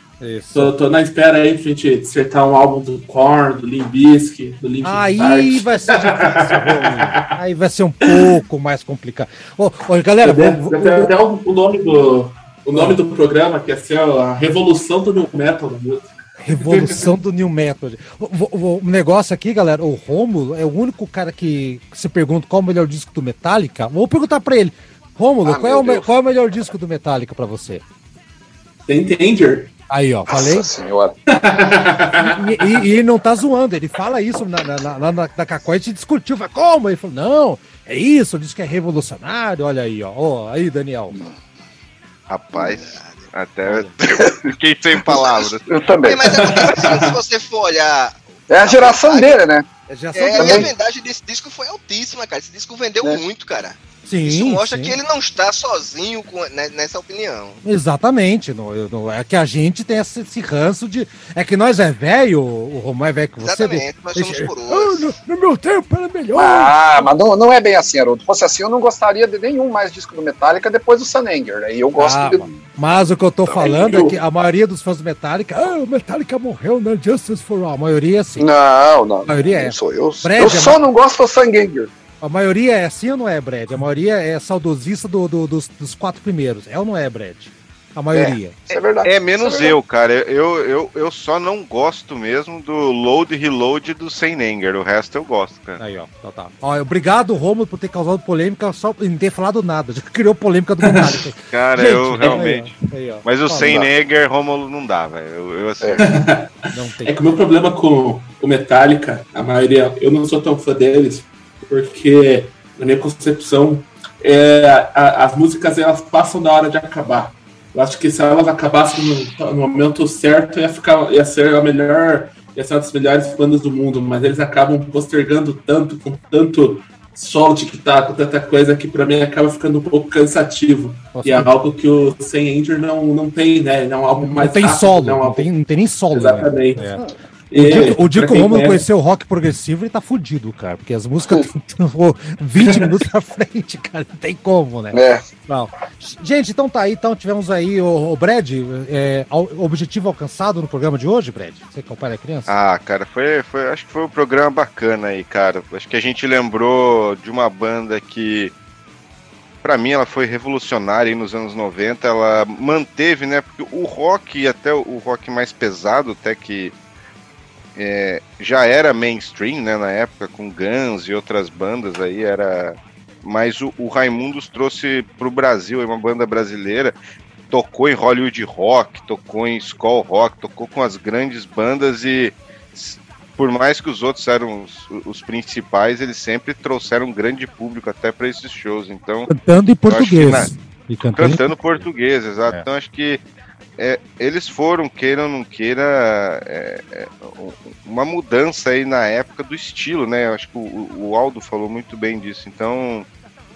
Tô, tô na espera aí pra gente dissertar um álbum do Korn, do Limp Bizkit, do Linkin Aí Park. vai ser difícil. Aí vai ser um pouco mais complicado. Ô, ô, galera, tem até o, o nome do o nome do programa que é assim, a revolução do new metal música. Revolução do New Metal. O, o- o negócio aqui, galera, o Rômulo é o único cara que se pergunta qual é o melhor disco do Metallica. Vou perguntar pra ele. Rômulo, Ah, qual, é o, Deus. qual é o melhor disco do Metallica pra você? Tem Danger. Aí, ó, falei. Nossa senhora. E, e- e ele não tá zoando, ele fala isso na, na, na, na, na Cacó, a gente discutiu. Fala, como? Ele falou, não, é isso, diz que é revolucionário. Olha aí, ó. Ó, aí, Daniel. Rapaz, até fiquei sem palavras. Eu também. É, mas é porque, se- você for olhar. É a geração dele, né? É já É, são e a vendagem desse disco foi altíssima, cara. Esse disco vendeu É. muito, cara. Sim, Isso mostra sim. que ele não está sozinho com- né, nessa opinião. Exatamente. Não, eu- não- é que a gente tem esse, esse ranço de. É que nós é velho, o Romão é velho que você. Exatamente, nós somos coroas. Ah, no, no meu tempo era melhor. Ah, mas não, não é bem assim, Haroldo. Se fosse assim, eu não gostaria de nenhum mais disco do Metallica depois do Sun Anger, né? E eu gosto Ah, de. Mas o que eu tô falando é que a maioria dos fãs do Metallica. Ah, o Metallica morreu na Justice for All. A maioria é assim. Não, não. A maioria é. não sou eu. Brad, eu é só não gosto do Sun Anger. A maioria é assim ou não é, Brad? A maioria é saudosista do, do- dos, dos quatro primeiros. É ou não é, Brad? A maioria. Isso é verdade. É menos Isso é eu, cara. Eu, eu, eu só não gosto mesmo do load e reload do Sem Anger. O resto eu gosto, cara. Aí, ó. Tá, tá. Ó, obrigado, Romulo, por ter causado polêmica só e não ter falado nada. Já criou polêmica do Metallica. Cara, Gente, eu aí, realmente. ó, aí, ó. Mas o Fala, Sem dá. Anger, Romulo não dá, velho. Eu, eu assim. Não tem. É que o meu problema com o Metallica, a maioria, eu não sou tão fã deles, porque na minha concepção, é, a- as músicas elas passam da hora de acabar. Eu acho que se elas acabassem no, no momento certo, ia, ficar, ia ser a melhor, ia ser uma das melhores bandas do mundo, mas eles acabam postergando tanto, com tanto solo de guitarra, com tanta coisa que pra mim acaba ficando um pouco cansativo. Nossa, E é algo que o Sem Anger não, não tem, né? Ele é um álbum não mais tem rápido, solo, né? Um não álbum- tem, não tem nem solo. né? Exatamente. É. E, O dia, o dia pra que o quem Romulo conhece- conheceu o rock progressivo, ele tá fudido, cara. Porque as músicas estão 20 minutos pra frente, cara. Não tem como, né? É. Não. Gente, então tá aí. Então tivemos aí o, o Brad. É, objetivo alcançado no programa de hoje, Brad? Você que é o pai da criança? Ah, cara, foi, foi, acho que foi um programa bacana aí, cara. Acho que a gente lembrou de uma banda que, pra mim, ela foi revolucionária aí nos anos 90. Ela manteve, né? Porque o rock, até o rock mais pesado, até que é, já era mainstream, né? Na época, com Guns e outras bandas aí, era. Mas o, o Raimundos trouxe pro Brasil, é uma banda brasileira tocou em Hollywood Rock, tocou em Skull Rock, tocou com as grandes bandas e por mais que os outros eram os, os principais, eles sempre trouxeram um grande público até para esses shows. Então, Cantando em português. E cantando, cantando português, exato. É. Então acho que é, eles foram, queira ou não queira, é, é, um- uma mudança aí na época do estilo, né? Eu acho que o, o Aldo falou muito bem disso. Então,